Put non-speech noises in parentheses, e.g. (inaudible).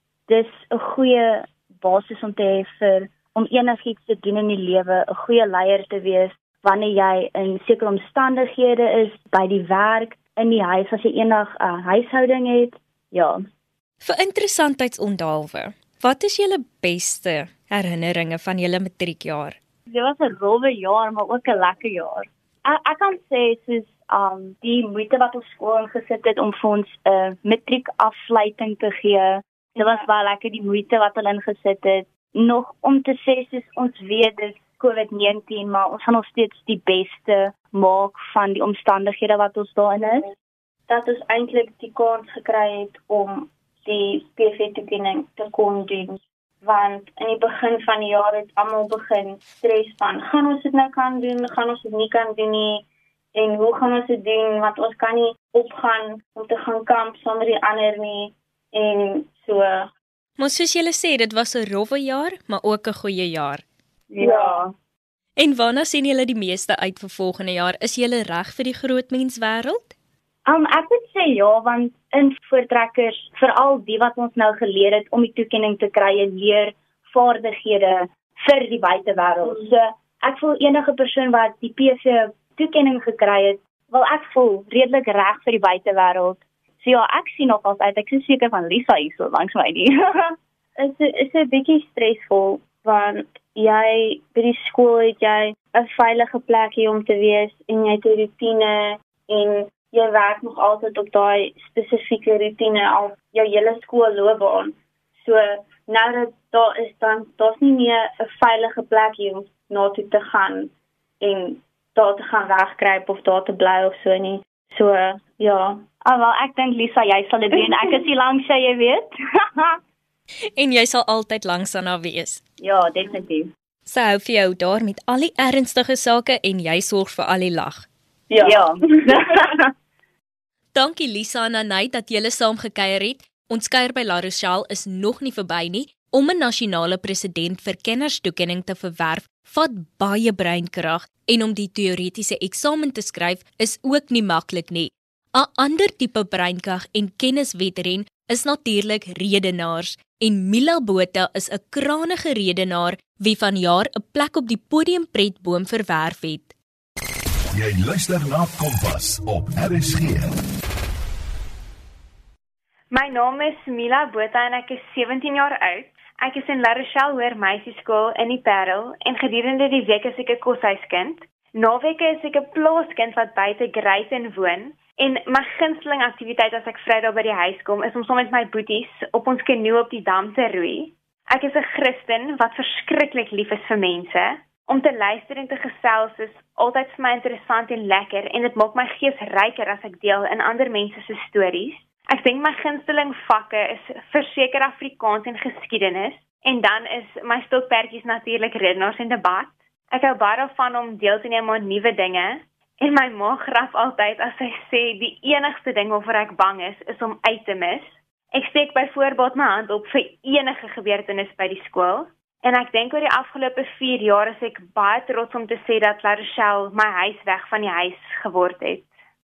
dis 'n goeie basis om te hê vir om enigiets te doen in die lewe, 'n goeie leier te wees wanneer jy in sekere omstandighede is by die werk, in die huis as jy eendag 'n uh, huishouding het. Ja. Vir interessantheidsondaalwe. Wat is julle beste herinneringe van julle matriekjaar? Dit was 'n rowwe jaar, maar ook 'n lekker jaar. Ek ek kan sê soos um die moeite wat ons skool ingesit het om vir ons 'n uh, matriek afsluiting te gee. Dit was baie lekker die moeite wat hulle ingesit het. Nog om te sê soos ons weet dis COVID-19, maar ons gaan nog steeds die beste maak van die omstandighede wat ons daarin is. Dat ons eintlik die kans gekry het om die PV-toekenning te kon doen. Want in die begin van die jaar het almal begin stres van gaan ons dit nou kan doen, gaan ons dit nie kan doen nie? En hoe gaan ons dit doen? Want ons kan nie opgaan om te gaan kamp sonder die ander nie. En so Maar soos julle sê dit was 'n rowwe jaar maar ook 'n goeie jaar. Ja. En waarna sien julle die meeste uit vir volgende jaar? Is julle reg vir die groot menswêreld? Um ek moet sê ja want in voortrekkers veral die wat ons nou geleer het om die toekenning te kry en leer vaardighede vir die buitewêreld. So ek voel enige persoon wat die PV toekenning gekry het, wil ek voel redelik reg vir die buitewêreld. So ja, ek sien nog altyd ek is seker van Lisa hier so langs my nie. (laughs) Dit is 'n bietjie stresvol want jy by die skool het jy 'n veilige plekie om te wees en jy het 'n rotine en jy werk nog altyd op daai spesifieke rotine al jou hele skoolloopbaan. So nou dat daar is dan daar's nie meer 'n veilige plekie om na toe te gaan en daar te gaan wegkruip of daar te bly of so nie. So ja, alhoewel ek dink Lisa jy sal dit doen. Ek is hier langs jy, jy weet. (laughs) en jy sal altyd langs aan haar wees. Ja, definitief. Sy hou vir jou daar met al die ernstige sake en jy sorg vir al die lag. Ja. ja. (laughs) Dankie Lisa en Anay dat julle saam gekuier het. Ons kuier by La Rochelle is nog nie verby nie. Om 'n nasionale president vir kennerstoekenning te verwerf, vat baie breinkrag en om die teoretiese eksamen te skryf is ook nie maklik nie. 'n Ander tipe breinkrag en kenniswetren is natuurlik redenaars en Mila Botha is 'n krangige redenaar wie vanjaar 'n plek op die podiumpretboom verwerf het. Jy luister na Kompas op RSG. My naam is Mila Botha en ek is 17 jaar oud. Ek is in La Rochelle Hoër Meisieskool in die Parel en gedurende die week is ek 'n koshuiskind. Naweke is ek 'n plaaskind wat buite Greyton woon en my gunsteling aktiwiteit as ek Vrydag by die huis kom is om saam met my boeties op ons kanoe op die dam te roei. Ek is 'n Christen wat verskriklik lief is vir mense. Om te luister en te gesels is altyd vir my interessant en lekker en dit maak my gees ryker as ek deel in ander mense se stories. Ek dink my gunsteling vakke is verseker Afrikaans en geskiedenis en dan is my stokperdjies natuurlik redenaars en debat. Ek hou baie daarvan om deel te neem aan nuwe dinge En my ma grap altyd as sy sê die enigste ding waarvoor ek bang is, is om uit te mis. Ek steek byvoorbeeld my hand op vir enige gebeurtenis by die skool. En ek dink oor die afgelope 4 jaar is ek baie trots om te sê dat La Rochelle my huis weg van die huis geword het.